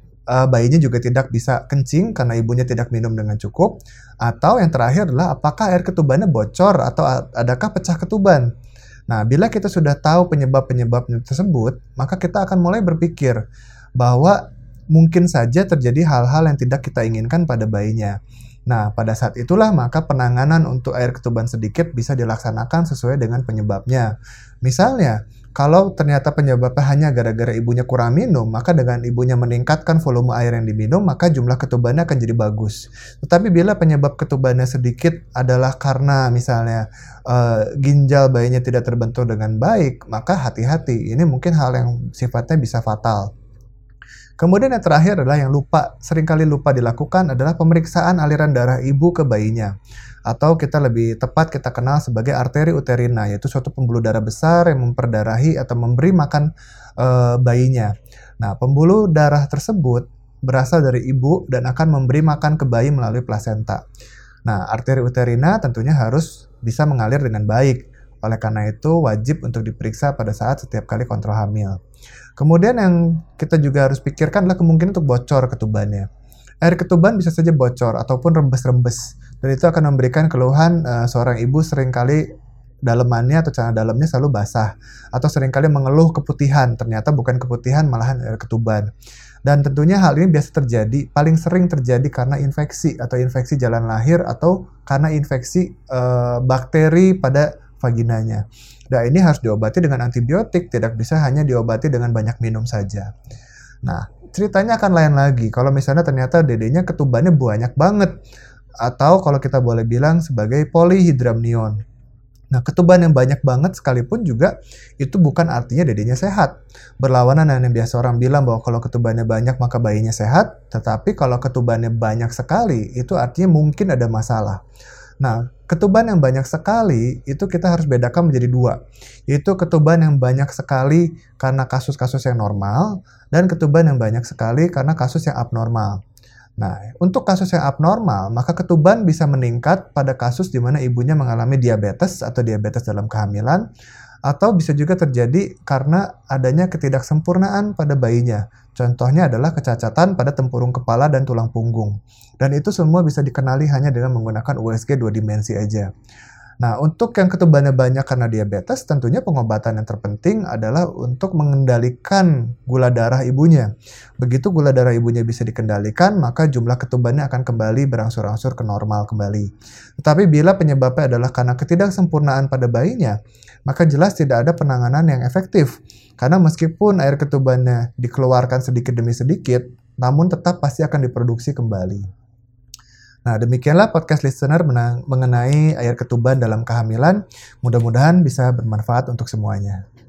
uh, bayinya juga tidak bisa kencing karena ibunya tidak minum dengan cukup atau yang terakhir adalah apakah air ketubannya bocor atau adakah pecah ketuban. Nah, bila kita sudah tahu penyebab-penyebab tersebut, maka kita akan mulai berpikir bahwa mungkin saja terjadi hal-hal yang tidak kita inginkan pada bayinya. Nah, pada saat itulah maka penanganan untuk air ketuban sedikit bisa dilaksanakan sesuai dengan penyebabnya. Misalnya, kalau ternyata penyebabnya hanya gara-gara ibunya kurang minum, maka dengan ibunya meningkatkan volume air yang diminum, maka jumlah ketubannya akan jadi bagus. Tetapi bila penyebab ketubannya sedikit adalah karena misalnya uh, ginjal bayinya tidak terbentuk dengan baik, maka hati-hati. Ini mungkin hal yang sifatnya bisa fatal. Kemudian yang terakhir adalah yang lupa, sering kali lupa dilakukan adalah pemeriksaan aliran darah ibu ke bayinya. Atau kita lebih tepat kita kenal sebagai arteri uterina, yaitu suatu pembuluh darah besar yang memperdarahi atau memberi makan e, bayinya. Nah, pembuluh darah tersebut berasal dari ibu dan akan memberi makan ke bayi melalui plasenta. Nah, arteri uterina tentunya harus bisa mengalir dengan baik. Oleh karena itu, wajib untuk diperiksa pada saat setiap kali kontrol hamil. Kemudian yang kita juga harus pikirkan adalah kemungkinan untuk bocor ketubannya. Air ketuban bisa saja bocor ataupun rembes-rembes. Dan itu akan memberikan keluhan uh, seorang ibu sering kali dalemannya atau celana dalamnya selalu basah. Atau sering kali mengeluh keputihan. Ternyata bukan keputihan, malahan air ketuban. Dan tentunya hal ini biasa terjadi, paling sering terjadi karena infeksi atau infeksi jalan lahir atau karena infeksi uh, bakteri pada vaginanya. Nah, ini harus diobati dengan antibiotik, tidak bisa hanya diobati dengan banyak minum saja. Nah, ceritanya akan lain lagi. Kalau misalnya ternyata dedenya ketubannya banyak banget, atau kalau kita boleh bilang sebagai polihidramnion. Nah, ketuban yang banyak banget sekalipun juga itu bukan artinya dedenya sehat. Berlawanan dengan yang biasa orang bilang bahwa kalau ketubannya banyak maka bayinya sehat, tetapi kalau ketubannya banyak sekali itu artinya mungkin ada masalah. Nah, ketuban yang banyak sekali itu kita harus bedakan menjadi dua. Yaitu ketuban yang banyak sekali karena kasus-kasus yang normal dan ketuban yang banyak sekali karena kasus yang abnormal. Nah, untuk kasus yang abnormal, maka ketuban bisa meningkat pada kasus di mana ibunya mengalami diabetes atau diabetes dalam kehamilan atau bisa juga terjadi karena adanya ketidaksempurnaan pada bayinya. Contohnya adalah kecacatan pada tempurung kepala dan tulang punggung. Dan itu semua bisa dikenali hanya dengan menggunakan USG dua dimensi aja. Nah, untuk yang ketubannya banyak karena diabetes, tentunya pengobatan yang terpenting adalah untuk mengendalikan gula darah ibunya. Begitu gula darah ibunya bisa dikendalikan, maka jumlah ketubannya akan kembali berangsur-angsur ke normal kembali. Tetapi bila penyebabnya adalah karena ketidaksempurnaan pada bayinya, maka jelas tidak ada penanganan yang efektif. Karena meskipun air ketubannya dikeluarkan sedikit demi sedikit, namun tetap pasti akan diproduksi kembali. Nah, demikianlah podcast listener mengenai air ketuban dalam kehamilan. Mudah-mudahan bisa bermanfaat untuk semuanya.